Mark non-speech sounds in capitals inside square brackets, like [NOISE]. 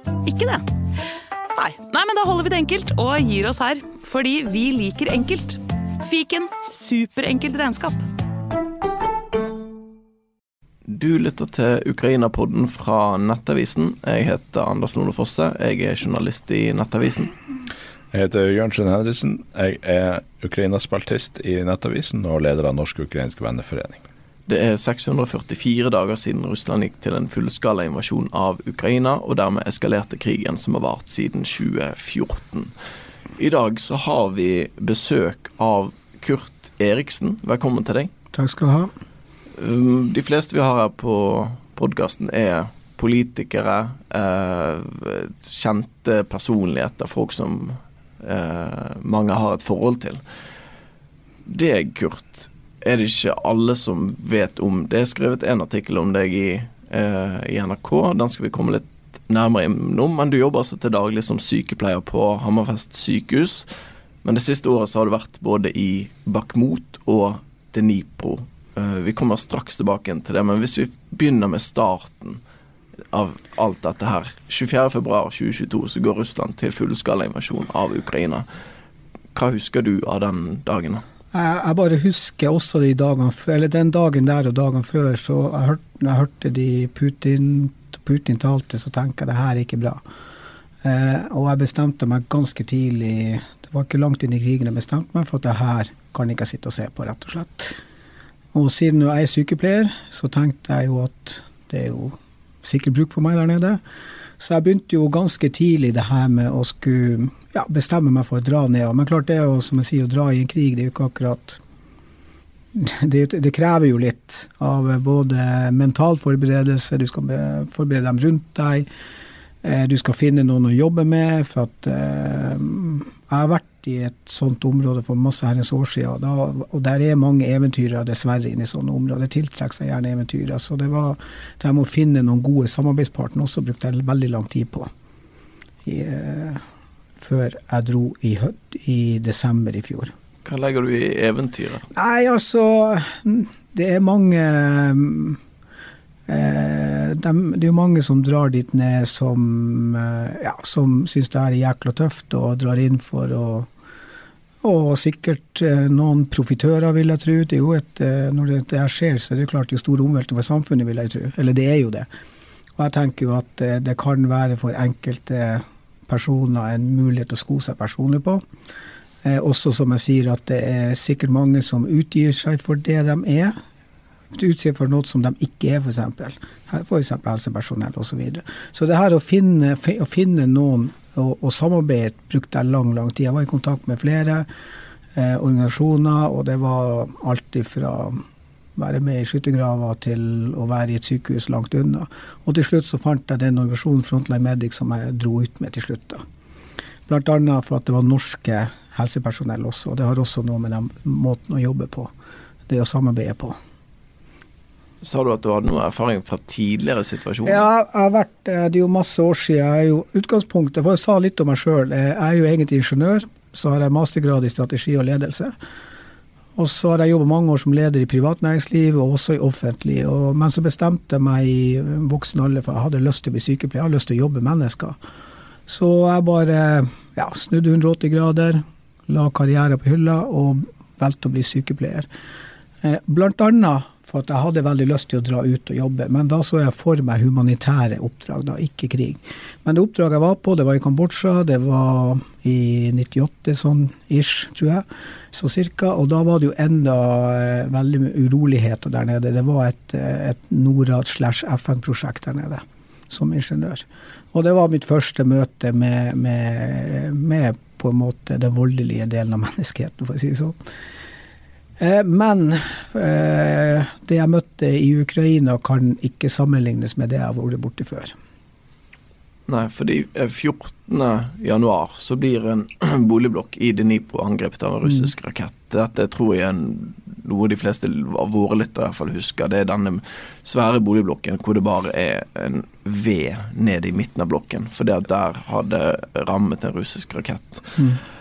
Ikke det? Nei. Nei, men da holder vi det enkelt og gir oss her. Fordi vi liker enkelt. Fiken superenkelt regnskap. Du lytter til Ukraina-podden fra Nettavisen. Jeg heter Anders Lone Fosse. Jeg er journalist i Nettavisen. Jeg heter Jørnsen Henriksen. Jeg er Ukrainaspaltist i Nettavisen og leder av Norsk-ukrainsk venneforening. Det er 644 dager siden Russland gikk til en fullskala invasjon av Ukraina, og dermed eskalerte krigen som har vart siden 2014. I dag så har vi besøk av Kurt Eriksen. Velkommen til deg. Takk skal du ha. Um, de fleste vi har her på podkasten er politikere, eh, kjente personligheter, folk som eh, mange har et forhold til. Deg, Kurt, er det ikke alle som vet om. Det er skrevet en artikkel om deg i, eh, i NRK, den skal vi komme litt nærmere innom. Men du jobber altså til daglig som sykepleier på Hammerfest sykehus. Men det siste året så har du vært både i Bakhmut og Dnipro. Eh, vi kommer straks tilbake til det, men hvis vi begynner med starten av alt dette her. 24.2.2022 så går Russland til fullskalainvasjon av Ukraina. Hva husker du av den dagen? Jeg, bare husker også de dagene eller den dagen der og dagene før, så jeg hørte, når jeg hørte de Putin, Putin talte, så tenkte jeg det her er ikke bra. Eh, og jeg bestemte meg ganske tidlig, det var ikke langt inn i krigen, jeg bestemte meg for at det her kan ikke jeg sitte og se på, rett og slett. Og siden jeg er sykepleier, så tenkte jeg jo at det er jo sikkert bruk for meg der nede. Så jeg begynte jo ganske tidlig det her med å skulle ja, bestemme meg for å dra ned. Men klart det er jo, som jeg sier, å dra i en krig, det er jo ikke akkurat det, det, krever jo litt av både mental forberedelse, du skal forberede dem rundt deg. Eh, du skal finne noen å jobbe med. For at eh, jeg har vært i et sånt område for masse herrens år siden. Da, og der er mange eventyrere dessverre inne i sånne områder. Det tiltrekker seg gjerne eventyrere. Så det var det med å finne noen gode samarbeidspartnere også brukte jeg veldig lang tid på. I, eh, før jeg dro i, i desember i fjor. Hva legger du i eventyret? Nei, altså Det er mange eh, de, Det er jo mange som drar dit ned som eh, ja, som syns det er jækla tøft og drar inn for å og sikkert eh, noen profitører, vil jeg tro. Det er jo et, eh, når det her skjer, så er det klart jo store omveltninger for samfunnet, vil jeg tro. Eller det er jo det. Og jeg tenker jo at det kan være for enkelte personer en mulighet å sko seg personlig på. Eh, også som jeg sier at det er sikkert mange som utgir seg for det de er. Utgir for noe som de ikke er, f.eks. F.eks. helsepersonell osv. Så, videre. så det her å finne, å finne noen og, og samarbeid brukte jeg lang, lang tid. Jeg var i kontakt med flere eh, organisasjoner, og det var alt ifra være med i skyttergraver til å være i et sykehus langt unna. Og til slutt så fant jeg den organisasjonen Frontline Medic som jeg dro ut med til slutt. da. Blant annet for at det var norske helsepersonell også. og Det har også noe med den måten å jobbe på, det å samarbeide på. Sa du at du hadde noe erfaring fra tidligere situasjoner? Ja, jeg har vært, eh, det er jo masse år siden. Jeg er jo utgangspunktet, for jeg sa litt om meg sjøl, jeg er jo egentlig ingeniør. Så har jeg mastergrad i strategi og ledelse. Og så har jeg jobba mange år som leder i privat næringsliv, og også i offentlig. Og, men så bestemte jeg meg i voksen alder for jeg hadde lyst til å bli sykepleier, jeg hadde lyst til å jobbe med mennesker. Så jeg bare ja, snudde 180 grader, la karriere på hylla og valgte å bli sykepleier. Eh, blant annet for jeg hadde veldig lyst til å dra ut og jobbe. Men da så jeg for meg humanitære oppdrag, da, ikke krig. Men det oppdraget jeg var på, det var i Kambodsja. Det var i 98, sånn ish, tror jeg. Så cirka. Og da var det jo enda eh, veldig uroligheter der nede. Det var et, eh, et Norad slash FN-prosjekt der nede, som ingeniør. Og det var mitt første møte med, med, med på en måte den voldelige delen av menneskeheten, for å si det sånn. Eh, men eh, det jeg møtte i Ukraina kan ikke sammenlignes med det jeg har vært borti før. Nei, fordi 14.1 eh, så blir en [CLEARS THROAT] boligblokk i Dnipro angrepet av en russisk mm. rakett. Dette tror jeg er noe de fleste av våre lyttere i hvert fall husker. Det er denne svære boligblokken hvor det bare er en V ned i midten av blokken. For det at der hadde rammet en russisk rakett. Mm.